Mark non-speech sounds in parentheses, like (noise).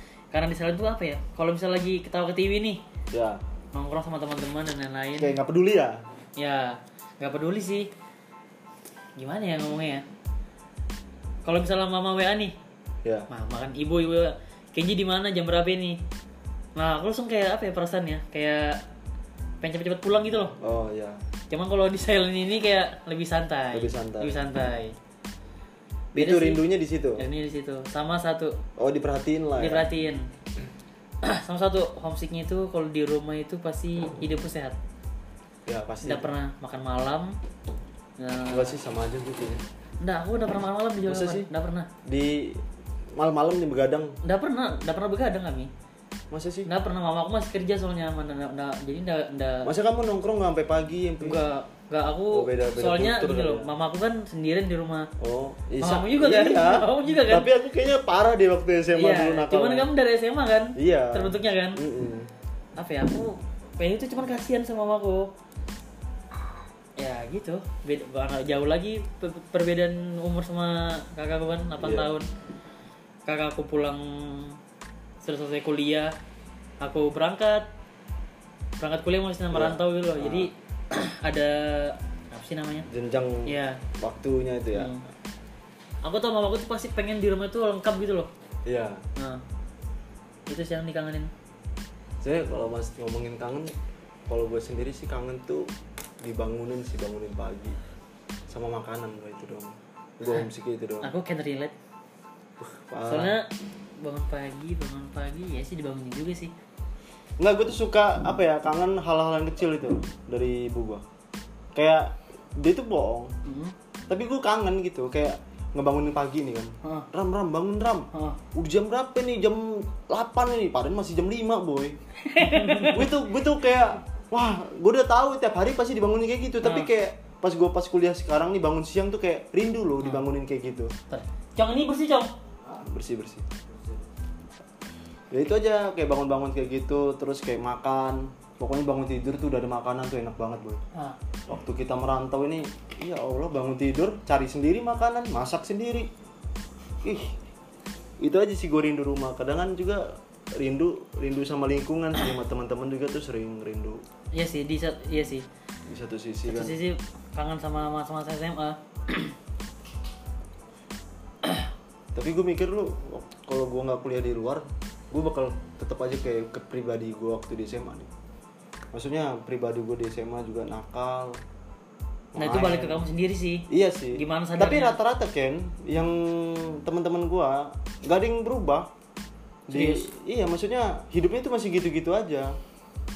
karena di silent tuh apa ya? Kalau misalnya lagi ketawa ke TV nih, Ya. Iya. nongkrong sama teman-teman dan lain-lain. Kayak nggak peduli ya. Ya, nggak peduli sih. Gimana ya ngomongnya ya? Kalau misalnya mama WA nih, Ya. mama kan ibu ibu Kenji di mana jam berapa nih? Nah, aku langsung kayak apa ya perasaannya? Kayak pengen cepet-cepet pulang gitu loh. Oh ya. Cuman kalau di silent ini kayak lebih santai. Lebih santai. Lebih santai. Beda Itu sih. rindunya di situ. Dan ini di situ sama satu Oh diperhatiin lah. Ya. diperhatiin (clears throat) sama satu homesicknya itu kalau di rumah itu pasti hidupku sehat Ya, pasti. tidak pernah makan malam Nah, Enggak sih sama aja gitu ya. enggak, aku udah pernah makan malam di Masa Jakarta. sih? Enggak pernah. Di malam-malam nih begadang. Enggak pernah, enggak pernah begadang kami. Masa sih? Enggak pernah, mama aku masih kerja soalnya sama nda- nda- jadi enggak enggak Masa kamu nongkrong nggak sampai pagi yang enggak enggak aku Oh, beda- beda soalnya kultur gini kali loh, ya. mama aku kan sendirian di rumah. Oh, iya. Mamamu juga kan? Mamamu juga kan? Tapi aku kayaknya parah deh waktu SMA dulu Iya, nakal. ya. cuman kamu dari SMA kan? Iya. Terbentuknya kan? Mm-mm. apa ya aku pengen itu cuman kasihan sama mamaku ya gitu beda nggak jauh lagi pe- perbedaan umur sama kakakku kan 8 Iya. tahun kakakku pulang setelah selesai kuliah aku berangkat berangkat kuliah masih Iya. sama rantau gitu loh jadi (clears throat) ada apa sih namanya Jenjang Iya. waktunya itu ya. Hmm. aku tau mamaku tuh pasti pengen di rumah tuh lengkap gitu loh Iya. nah itu sih yang dikangenin Saya kalau mas ngomongin kangen, kalau gue sendiri sih kangen tuh dibangunin sih bangunin pagi sama makanan gue itu doang. Gue homesick itu doang. aku can relate Parah. Eh. Ah, soalnya bangun pagi bangun pagi ya sih dibangunin juga sih Nggak, gue tuh suka apa ya kangen hal-hal yang kecil itu dari ibu gue. Kayak dia tuh bohong, hmm. tapi gue kangen gitu kayak ngebangunin pagi nih kan. Heeh. Ram ram bangun ram. Heeh. Udah jam berapa nih? Jam 8 nih. Padahal masih jam 5, boy. gue tuh gue tuh kayak wah, gue udah tahu tiap hari pasti dibangunin kayak gitu, tapi kayak pas gue pas kuliah sekarang nih bangun siang tuh kayak rindu loh dibangunin kayak gitu. Bentar. cong ini bersih cong Bersih-bersih. Ya itu aja kayak bangun-bangun kayak gitu, terus kayak makan. Pokoknya bangun tidur tuh udah ada makanan tuh enak banget, boy. ah. Waktu kita merantau ini, ya Allah bangun tidur, cari sendiri makanan, masak sendiri. Ih, itu aja sih gue rindu rumah. Kadang kan juga rindu rindu sama lingkungan sih, sama teman-teman juga tuh sering rindu iya sih di sat- iya sih di satu sisi kan. satu sisi kangen sama masa-masa SMA Tapi gue mikir lu kalau gue nggak kuliah di luar, gue bakal tetap aja kayak ke pribadi gue waktu di SMA nih. Maksudnya pribadi gue di SMA juga nakal. Nah itu Main. balik ke kamu sendiri sih. Iya sih. Gimana sadarnya? Tapi rata-rata Ken, yang teman-teman gua gak ada yang berubah. Di, Serius? iya, maksudnya hidupnya itu masih gitu-gitu aja.